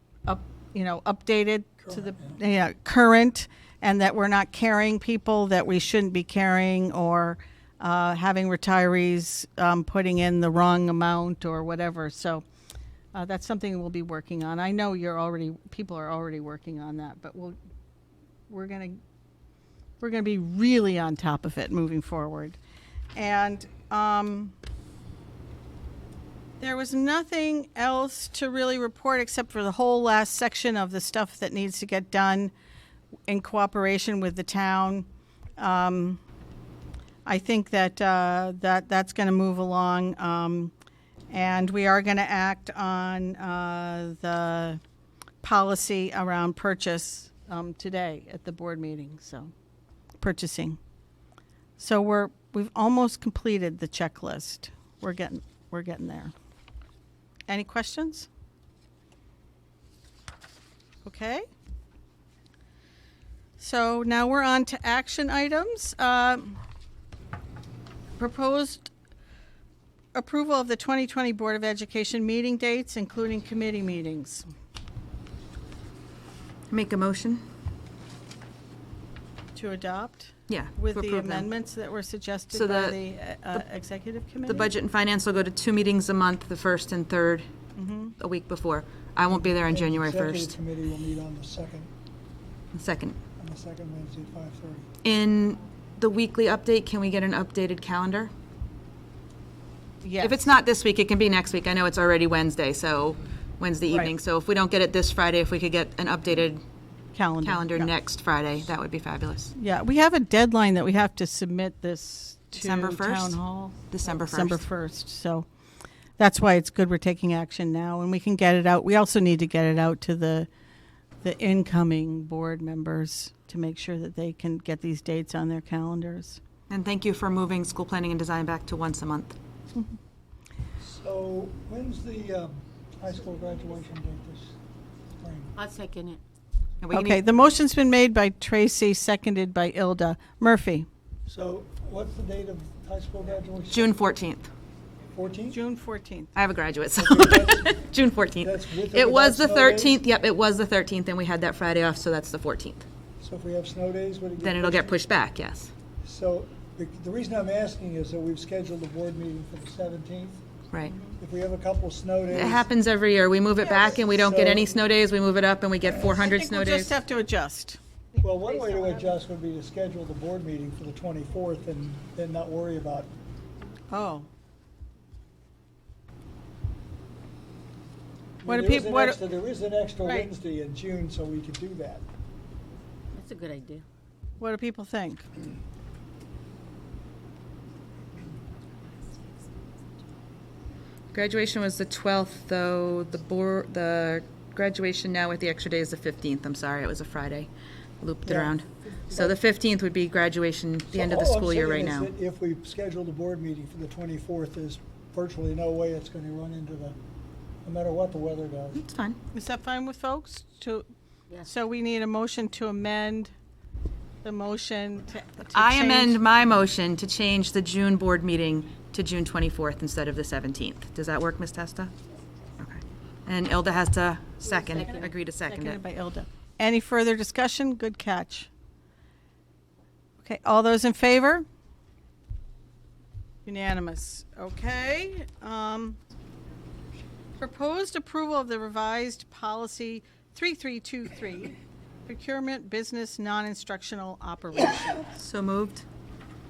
up, you know, updated to the, yeah, current, and that we're not carrying people that we shouldn't be carrying, or uh, having retirees um, putting in the wrong amount or whatever. So uh, that's something we'll be working on. I know you're already, people are already working on that, but we'll, we're gonna, we're gonna be really on top of it moving forward. And, um, there was nothing else to really report except for the whole last section of the stuff that needs to get done in cooperation with the town. Um, I think that, uh, that, that's going to move along. Um, and we are going to act on, uh, the policy around purchase, um, today at the board meeting, so, purchasing. So we're, we've almost completed the checklist. We're getting, we're getting there. Any questions? Okay. So now we're on to action items. Um, Proposed approval of the 2020 Board of Education meeting dates, including committee meetings. Make a motion? To adopt Yeah. with to the approve them. amendments that were suggested So by the- the uh, executive committee? The budget and finance will go to two meetings a month, the first and third, Mm-hmm. a week before. I won't be there on And the January Executive 1st, committee will meet on the second, and second. on the second Wednesday at five thirty. In the weekly update, can we get an updated calendar? Yes. If it's not this week, it can be next week. I know it's already Wednesday, so Wednesday Right. evening. So if we don't get it this Friday, if we could get an updated calendar. calendar yeah. next Friday, that would be fabulous. Yeah, we have a deadline that we have to submit this to December 1st? Town Hall. December Uh, December 1st. 1st, so that's why it's good we're taking action now, and we can get it out. We also need to get it out to the, the incoming board members to make sure that they can get these dates on their calendars. And thank you for moving school planning and design back to once a month. So when's the um, high school graduation date this spring? I'll second it. And we can Okay, e- the motion's been made by Tracy, seconded by Ilda. Murphy? So what's the date of high school graduation? June 14th. Fourteenth? June 14th. I have a graduate, so that's- June 14th. that's with or It was the without snow days? 13th, yep, it was the 13th, and we had that Friday off, so that's the 14th. So if we have snow days, would it get? Then it'll get pushed back, yes. So the, the reason I'm asking is that we've scheduled a board meeting for the seventeenth. Right. If we have a couple snow days. It happens every year. We move it back and we don't get so- any snow days. We move it up and we get 400 I snow think we'll just days. have to adjust. Well, one way to adjust would be to schedule the board meeting for the twenty-fourth and then not worry about Oh. I What mean, do there is people, an what, extra- There is an extra Right. Wednesday in June, so we could do that. That's a good idea. do- what do people think? Graduation was the 12th, though. The board, the graduation now with the extra day is the 15th. I'm sorry, it was a Friday. Looped it Yeah. around. So the 15th would be graduation, the So end of the all I'm school year right saying is now. that If we schedule the board meeting for the 24th, there's virtually no way it's going to run into the, no matter what the weather does. It's fine. Is that fine with folks? To, Yes. so we need a motion to amend the motion to. to I change- amend my motion to change the June board meeting to June 24th instead of the 17th. Does that work, Ms. Testa? Okay. And Ilda has to second, agree to second it. Seconded by Ilda. Any further discussion? Good catch. Okay, all those in favor? Unanimous. Okay. um, Proposed approval of the revised policy 3323, procurement business non-instructional operations. So moved.